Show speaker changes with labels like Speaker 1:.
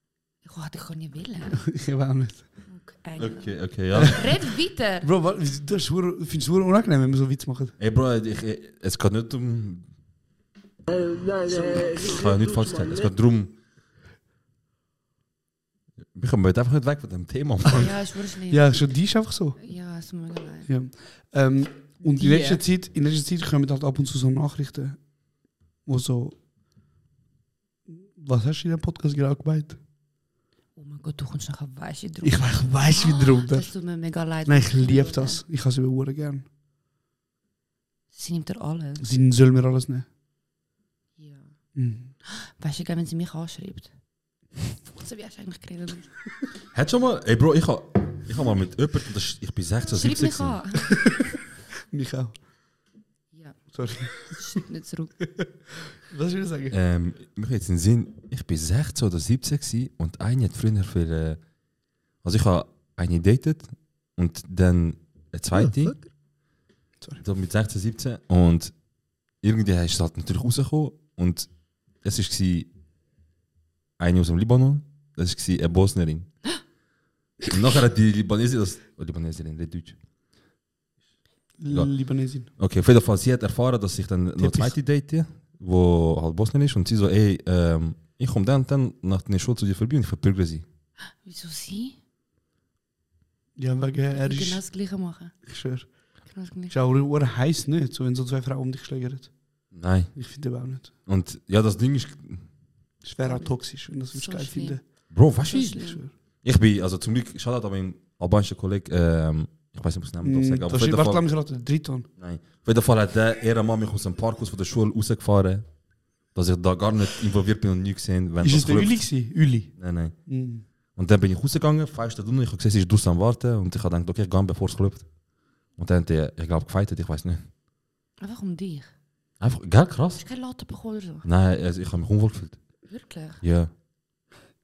Speaker 1: Ich hätte dich nie wollen.
Speaker 2: Ich eben auch nicht.
Speaker 1: Okay.
Speaker 3: Okay, okay, ja.
Speaker 1: Red weiter.
Speaker 2: Bro, wa- das ist schwur- ich finde es schwur unangenehm, wenn wir so Witz machen.
Speaker 3: Ey, Bro, ich, ich- es geht nicht um. Ich kann ja nicht falsch sagen. Es geht darum. Wir kommen heute einfach nicht weg von dem Thema. Mann.
Speaker 1: Ja, ich wurde schlimm.
Speaker 2: Ja, schon die ist einfach so.
Speaker 1: Ja, es tut mir leid.
Speaker 2: Ja. Ähm, und
Speaker 1: Die.
Speaker 2: in letzter, Zeit, in letzter Zeit kommen halt ab und zu so Nachrichten, wo so. Was hast du in dem Podcast genau gemeint?
Speaker 1: Oh mein Gott, du kommst nachher weich in
Speaker 2: Ich weiß, weiß wie drum
Speaker 1: Das
Speaker 2: das.
Speaker 1: tut mir mega leid.
Speaker 2: Nein, ich liebe das. Ich habe es über Uhren gern.
Speaker 1: Sie nimmt dir alles.
Speaker 2: Sie sollen mir alles nehmen.
Speaker 1: Ja.
Speaker 2: Mhm.
Speaker 1: Weißt du, gell, wenn sie mich anschreibt? So wie hast du eigentlich geredet?
Speaker 3: Hat schon mal. Ey, Bro, ich habe ich hab mal mit jemandem. das ist- Ich bin 16,
Speaker 1: Schreib
Speaker 3: 17.
Speaker 1: mich
Speaker 3: gewesen.
Speaker 1: an.
Speaker 2: Mich auch.
Speaker 1: Ja,
Speaker 2: Sorry.
Speaker 1: schreib nicht zurück.
Speaker 2: Was will ich sagen?
Speaker 3: Ähm, mir kommt jetzt in den Sinn, ich war 16 oder 17 gewesen und eine hat früher für. Äh, also, ich habe eine gedatet und dann eine zweite.
Speaker 2: Sorry.
Speaker 3: so mit 16, 17. Und irgendwie ist es halt natürlich rausgekommen und es war eine aus dem Libanon, das war eine Bosnierin. und nachher hat die Libanesin, das. Oh, Libanesin, nicht Deutsch. Ja.
Speaker 2: Libanesin.
Speaker 3: Okay, auf jeden Fall, sie hat erfahren, dass ich dann noch eine
Speaker 2: Typisch.
Speaker 3: zweite date, wo halt Bosnien ist, und sie so, ey, ähm, ich komme dann, und dann nach der Schule zu dir vorbei und ich verprügle sie.
Speaker 1: Wieso sie?
Speaker 2: Ja, dus- wegen er
Speaker 1: Die genau
Speaker 2: ist.
Speaker 1: das Gleiche machen.
Speaker 2: Ich schwöre.
Speaker 1: Genau das
Speaker 2: Ist
Speaker 1: Gleiche.
Speaker 2: auch Uhren heiß nicht, so wenn so zwei Frauen um dich schlägern.
Speaker 3: Nein.
Speaker 2: Ich finde das auch nicht.
Speaker 3: Und ja, das Ding ist,
Speaker 2: Es wäre auch toxisch, wenn das würdest
Speaker 1: So
Speaker 2: du geil
Speaker 1: schlimm.
Speaker 2: finden.
Speaker 3: Bro, weißt du,
Speaker 1: So
Speaker 3: wie-
Speaker 1: schlimm.
Speaker 2: schwör.
Speaker 3: ich bin, also zum Glück, Shoutout an meinen albanischen Kollegen, ähm, Ich weiß nicht, ob ich es nennen darf.
Speaker 2: Mm,
Speaker 3: Sagen. Aber auf jeden
Speaker 2: wahrscheinlich- Warte, lass
Speaker 3: Fall,
Speaker 2: mich raten, Driton.
Speaker 3: nein. Auf jeden Fall hat der Ehrenmann mich aus dem Parkhaus von der Schule rausgefahren, dass ich da gar nicht involviert bin und nie gesehen wenn
Speaker 2: Ist
Speaker 3: das
Speaker 2: es der
Speaker 3: ruft.
Speaker 2: Uli gewesen? Uli?
Speaker 3: Nein, nein.
Speaker 2: Mm.
Speaker 3: Und dann bin ich rausgegangen, fünf Stunden, ich habe gesehen, sie ist draußen am Warten und ich habe gedacht, okay, ich gehe, bevor es klopft. Und dann hat er, ich glaube, gefeitet, ich weiß nicht.
Speaker 1: Einfach um dich.
Speaker 3: Einfach, gell,
Speaker 1: Hast
Speaker 3: krass.
Speaker 1: du keine Latte bekommen oder so?
Speaker 3: Nein, also ich habe mich unwohl gefühlt.
Speaker 1: Wirklich?
Speaker 3: Ja.